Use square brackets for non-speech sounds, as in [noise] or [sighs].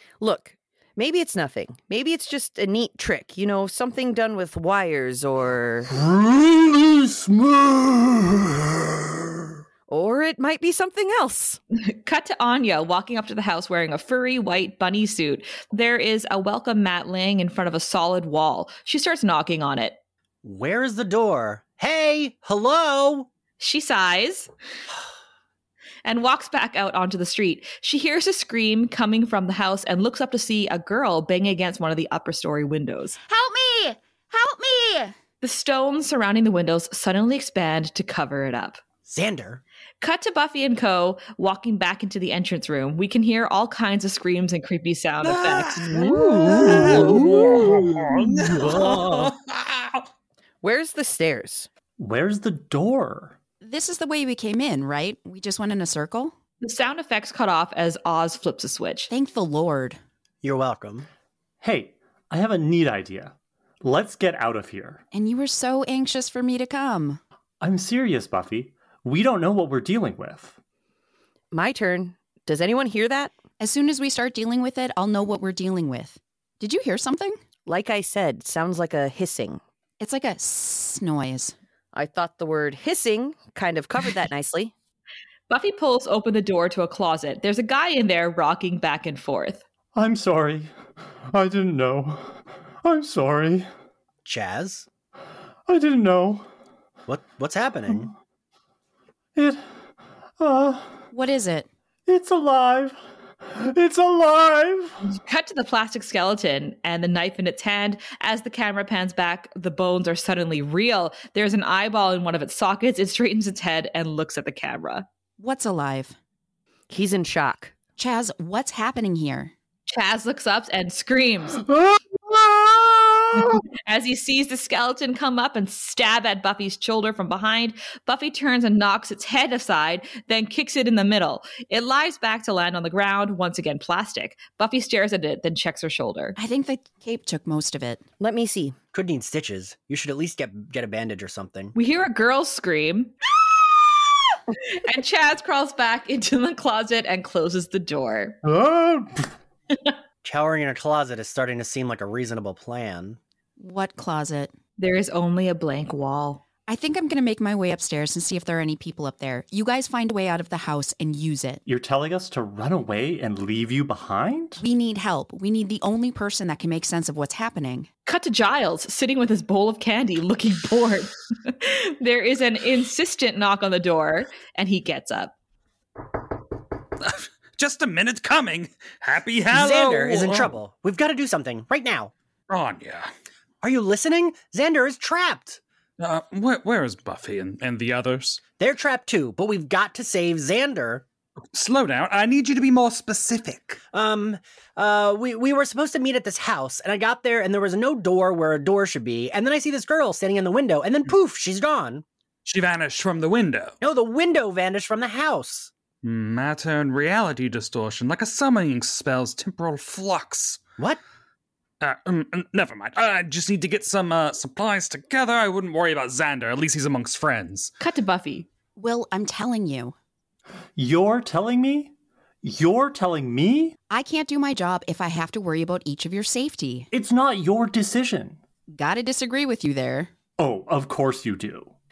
Look, maybe it's nothing. Maybe it's just a neat trick. You know, something done with wires or. Or it might be something else. Cut to Anya walking up to the house wearing a furry white bunny suit. There is a welcome mat laying in front of a solid wall. She starts knocking on it. Where is the door? Hey, hello? She sighs [sighs] and walks back out onto the street. She hears a scream coming from the house and looks up to see a girl banging against one of the upper story windows. Help me! Help me! The stones surrounding the windows suddenly expand to cover it up. Xander. Cut to Buffy and Co. walking back into the entrance room. We can hear all kinds of screams and [gasps] creepy sound effects. [laughs] Where's the stairs? Where's the door? This is the way we came in, right? We just went in a circle? The sound effects cut off as Oz flips a switch. Thank the Lord. You're welcome. Hey, I have a neat idea. Let's get out of here. And you were so anxious for me to come. I'm serious, Buffy. We don't know what we're dealing with. My turn. Does anyone hear that? As soon as we start dealing with it, I'll know what we're dealing with. Did you hear something? Like I said, sounds like a hissing. It's like a s noise. I thought the word hissing kind of covered that nicely. Buffy pulls open the door to a closet. There's a guy in there rocking back and forth. I'm sorry. I didn't know. I'm sorry. Chaz? I didn't know. What what's happening? It. Uh. What is it? It's Uh, alive. It's alive. Cut to the plastic skeleton and the knife in its hand. As the camera pans back, the bones are suddenly real. There's an eyeball in one of its sockets. It straightens its head and looks at the camera. What's alive? He's in shock. Chaz, what's happening here? Chaz looks up and screams as he sees the skeleton come up and stab at Buffy's shoulder from behind. Buffy turns and knocks its head aside, then kicks it in the middle. It lies back to land on the ground, once again plastic. Buffy stares at it, then checks her shoulder. I think the cape took most of it. Let me see. Could need stitches. You should at least get get a bandage or something. We hear a girl scream. and Chaz crawls back into the closet and closes the door. Ah, Cowering in a closet is starting to seem like a reasonable plan. What closet? There is only a blank wall. I think I'm going to make my way upstairs and see if there are any people up there. You guys find a way out of the house and use it. You're telling us to run away and leave you behind? We need help. We need the only person that can make sense of what's happening. Cut to Giles sitting with his bowl of candy looking [laughs] bored. there is an insistent knock on the door and he gets up. Just a minute coming. Happy Xander Halloween. is in trouble. We've got to do something right now. Anya. Are you listening? Xander is trapped. Uh, where, where is Buffy and, and the others? They're trapped too, but we've got to save Xander. Slow down. I need you to be more specific. Um, uh, we, we were supposed to meet at this house, and I got there, and there was no door where a door should be. And then I see this girl standing in the window, and then poof, she's gone. She vanished from the window. No, the window vanished from the house. Matter and reality distortion, like a summoning spell's temporal flux. What? Uh, um, um, never mind. I just need to get some uh, supplies together. I wouldn't worry about Xander. At least he's amongst friends. Cut to Buffy. Will, I'm telling you, You're telling me? You're telling me? I can't do my job if I have to worry about each of your safety. It's not your decision. Gotta disagree with you there. Oh, of course you do.